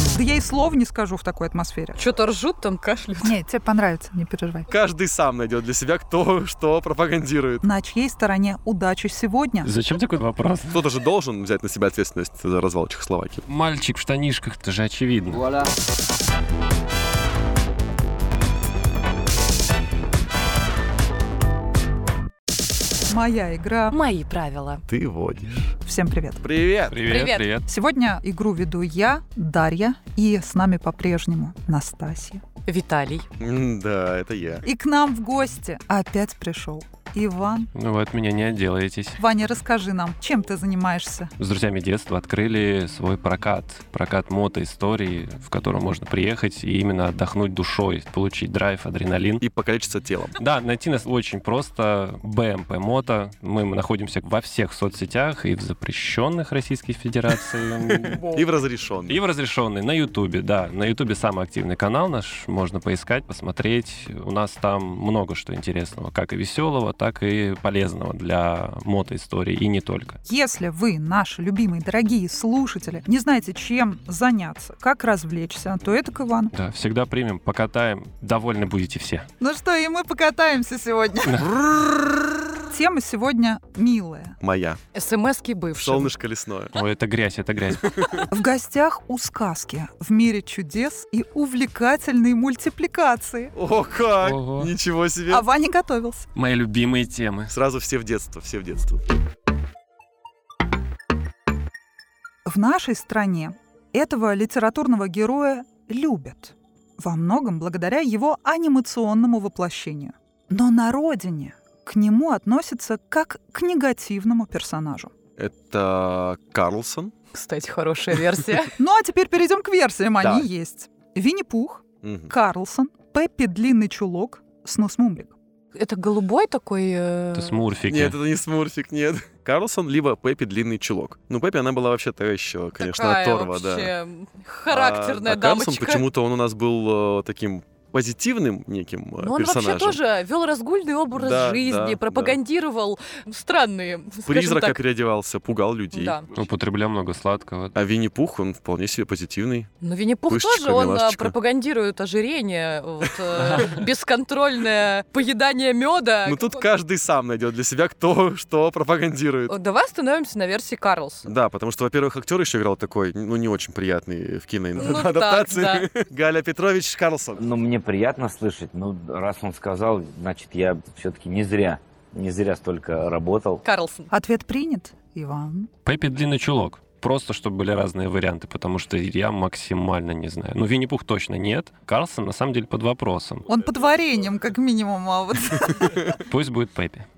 Да я и слов не скажу в такой атмосфере. Что-то ржут там, кашляют. Нет, тебе понравится, не переживай. Каждый сам найдет для себя, кто что пропагандирует. На чьей стороне удача сегодня? Зачем такой вопрос? Кто-то же должен взять на себя ответственность за развал Чехословакии. Мальчик в штанишках, это же очевидно. Моя игра. Мои правила. Ты водишь. Всем привет. Привет. Привет. привет. Сегодня игру веду я, Дарья, и с нами по-прежнему Настасья. Виталий. М, Да, это я. И к нам в гости опять пришел Иван. Ну вы от меня не отделаетесь. Ваня, расскажи нам, чем ты занимаешься? С друзьями детства открыли свой прокат. Прокат мотоистории, в котором можно приехать и именно отдохнуть душой, получить драйв, адреналин. И покалечиться телом. Да, найти нас очень просто. БМП Мото. Мы находимся во всех соцсетях и в запрещенных Российской Федерации. И в разрешенном. И в разрешенный на Ютубе, да. На Ютубе самый активный канал наш. Можно поискать, посмотреть. У нас там много что интересного, как и веселого, так и полезного для мотоистории и не только. Если вы, наши любимые, дорогие слушатели, не знаете, чем заняться, как развлечься, то это к Ивану. Да, всегда примем, покатаем. Довольны будете все. Ну что, и мы покатаемся сегодня. Тема сегодня милая. Моя. СМСки бывшим. Солнышко лесное. Ой, это грязь, это грязь. В гостях у сказки в мире чудес и увлекательной мультипликации. О, как! Ого. Ничего себе! А Ваня готовился. Мои любимые темы. Сразу все в детство, все в детство. В нашей стране этого литературного героя любят. Во многом благодаря его анимационному воплощению. Но на родине к нему относятся как к негативному персонажу. Это Карлсон. Кстати, хорошая версия. Ну а теперь перейдем к версиям. Они Да. есть. Винни-Пух, Мгм. Карлсон, Пеппи Длинный Чулок, Снус Мумрик. Это голубой такой... э, Это смурфики. Нет, это не Смурфик, нет. Карлсон, либо Пеппи Длинный Чулок. Ну, Пеппи, она была вообще-то еще, конечно, такая оторва, да. вообще Характерная а, а Карлсон дамочка. почему-то он у нас был э, таким позитивным неким э, Но он персонажем. вообще тоже вел разгульный образ Да, да, жизни, да. пропагандировал странные, скажем Призрака так. переодевался, пугал людей. Да. Употреблял много сладкого. А Винни-Пух, он вполне себе позитивный. Но Винни-Пух Пышечка, тоже, он а, милашечка. пропагандирует ожирение, вот, э, бесконтрольное поедание меда. Ну тут каждый сам найдет для себя, кто что пропагандирует. Давай остановимся на версии Карлсона. Да, потому что, во-первых, актер еще играл такой, ну, не очень приятный в Ну так, киноадаптации. Галя Петрович Карлсон. Ну, мне приятно слышать. Ну, раз он сказал, значит, я все-таки не зря, не зря столько работал. Карлсон. Ответ принят, Иван. Пеппи длинный чулок. Просто, чтобы были разные варианты, потому что я максимально не знаю. Ну, Винни-Пух точно нет. Карлсон, на самом деле, под вопросом. Он под вареньем, как минимум. а вот. Пусть будет Пеппи.